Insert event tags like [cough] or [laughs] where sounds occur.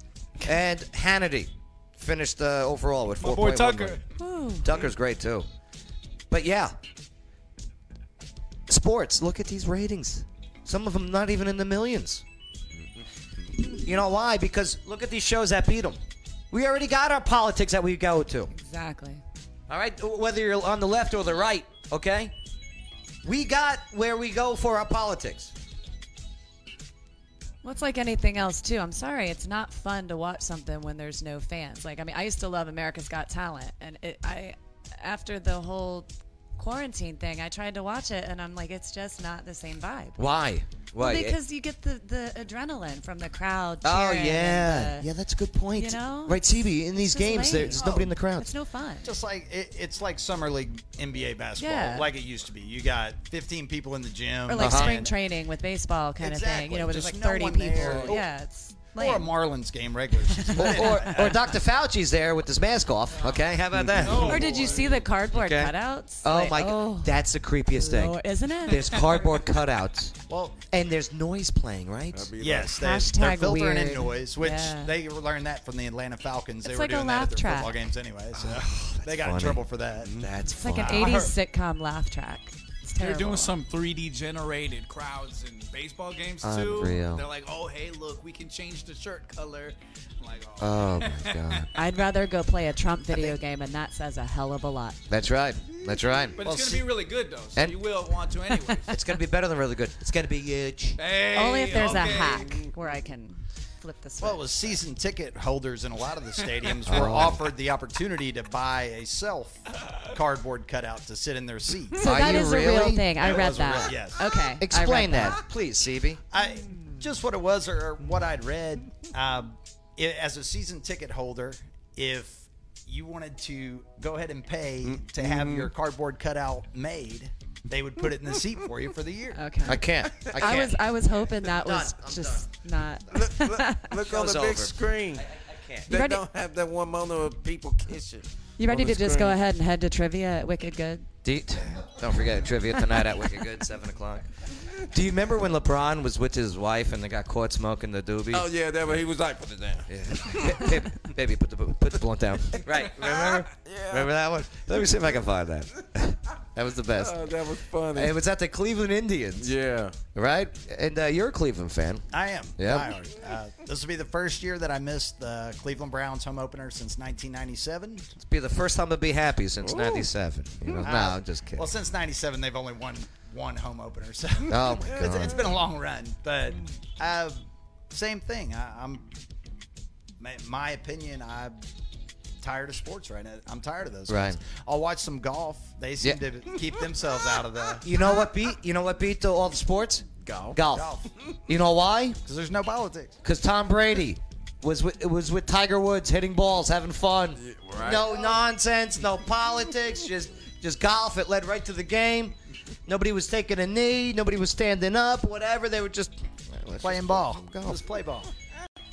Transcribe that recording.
and Hannity finished uh, overall with My four boy point one. Tucker. Ooh, Tucker's great too. But yeah, sports. Look at these ratings. Some of them not even in the millions. You know why? Because look at these shows that beat them. We already got our politics that we go to. exactly. All right, whether you're on the left or the right, okay? We got where we go for our politics. Well, it's like anything else too. I'm sorry, it's not fun to watch something when there's no fans. Like, I mean, I used to love America's Got Talent, and it, I, after the whole quarantine thing. I tried to watch it, and I'm like, it's just not the same vibe. Why? Well, Why? eh? because you get the, the adrenaline from the crowd. Oh cheering and yeah, the- yeah. That's a good point. uh, You know? right, CB? In It's these just games, lame. there's nobody in the crowd. It's no fun. Just like it, it's like summer league NBA basketball, Yeah. like it used to be. You got 15 people in the gym, Or like and- spring training with baseball kind of thing. Exactly. You know, where Just there's like no 30 one people. there. Oh. Yeah, it's lame. or a Marlins game regular season. or, or, [laughs] or Dr. Fauci's there with his mask off. Okay, how about that? Or did you see the cardboard Okay. cutouts? Oh Like, my! g- oh, that's the creepiest thing. Lord, isn't it? There's cardboard cutouts, [laughs] well, and there's noise playing, right? I'd be like, yes, they're, they're Hashtag filtering in weird. noise, which Yeah. they learned that from the Atlanta Falcons. They It's were like a doing that at laugh their track. football games anyway, so [laughs] they got in funny. trouble for that. That's it's like an fun. 80s sitcom laugh track. It's They're terrible. doing some 3D generated crowds in baseball games too. Unreal. They're like, oh hey, look, we can change the shirt color. I'm like, oh, Oh my god! I'd rather go play a Trump video game, and that says a hell of a lot. That's right. That's right. but it's gonna be really good though. So and- you will want to [laughs] anyway. It's gonna be better than really good. It's gonna be huge. hey, Only if there's a okay. hack where I can flip the switch. Well, it was season ticket holders in a lot of the [laughs] stadiums were offered the opportunity to buy a self cardboard cutout to sit in their seats. so Are that you is a real really? thing. I That read was a real- that. yes. Okay. I read Explain that. please, CB. I just what it was or, or what I'd read um, i as a season ticket holder, if you wanted to go ahead and pay to have your cardboard cutout made, they would put it in the seat for you for the year. Okay. I can't. [laughs] I can't. I was I was hoping that was done. I'm just not. [laughs] look, look, [laughs] look on Show's the big over. screen. They ready? don't have that one moment of people kissing. You ready on the to just go screen. ahead and head to trivia at Wicked Good? Deet. Don't forget trivia tonight at Wicked Good, seven o'clock. Do you remember when LeBron was with his wife and they got caught smoking the doobie? Oh yeah, that way he was like, put it down. yeah. baby, baby, put the put the blunt down. [laughs] Right. Remember? Remember that one? Let me see if I can find that. [laughs] that was the best. Oh, that was funny. it was at the Cleveland Indians, yeah. right? And uh, you're a Cleveland fan. I am. Yeah. I am. Uh, this will be the first year that I missed the Cleveland Browns home opener since 1997. It'd be the first time I'd be happy since '97. You know? No, I'm just kidding. Well, since '97, they've only won one home opener, so Oh my [laughs] It's- God. it's been a long run. But uh, same thing. I, I'm my, my opinion. I'm tired of sports right now. I'm tired of those. Right. guys. I'll watch some golf. They seem Yeah. to keep themselves out of the You know what beat? You know what beat the, all the sports? Golf. Golf. golf You know why? because there's no politics. Because Tom Brady was with, was with Tiger Woods hitting balls, having fun. right. No nonsense, no politics, just just golf. It led right to the game. Nobody was taking a knee. Nobody was standing up. Whatever. They were just. Playing ball. Just play ball.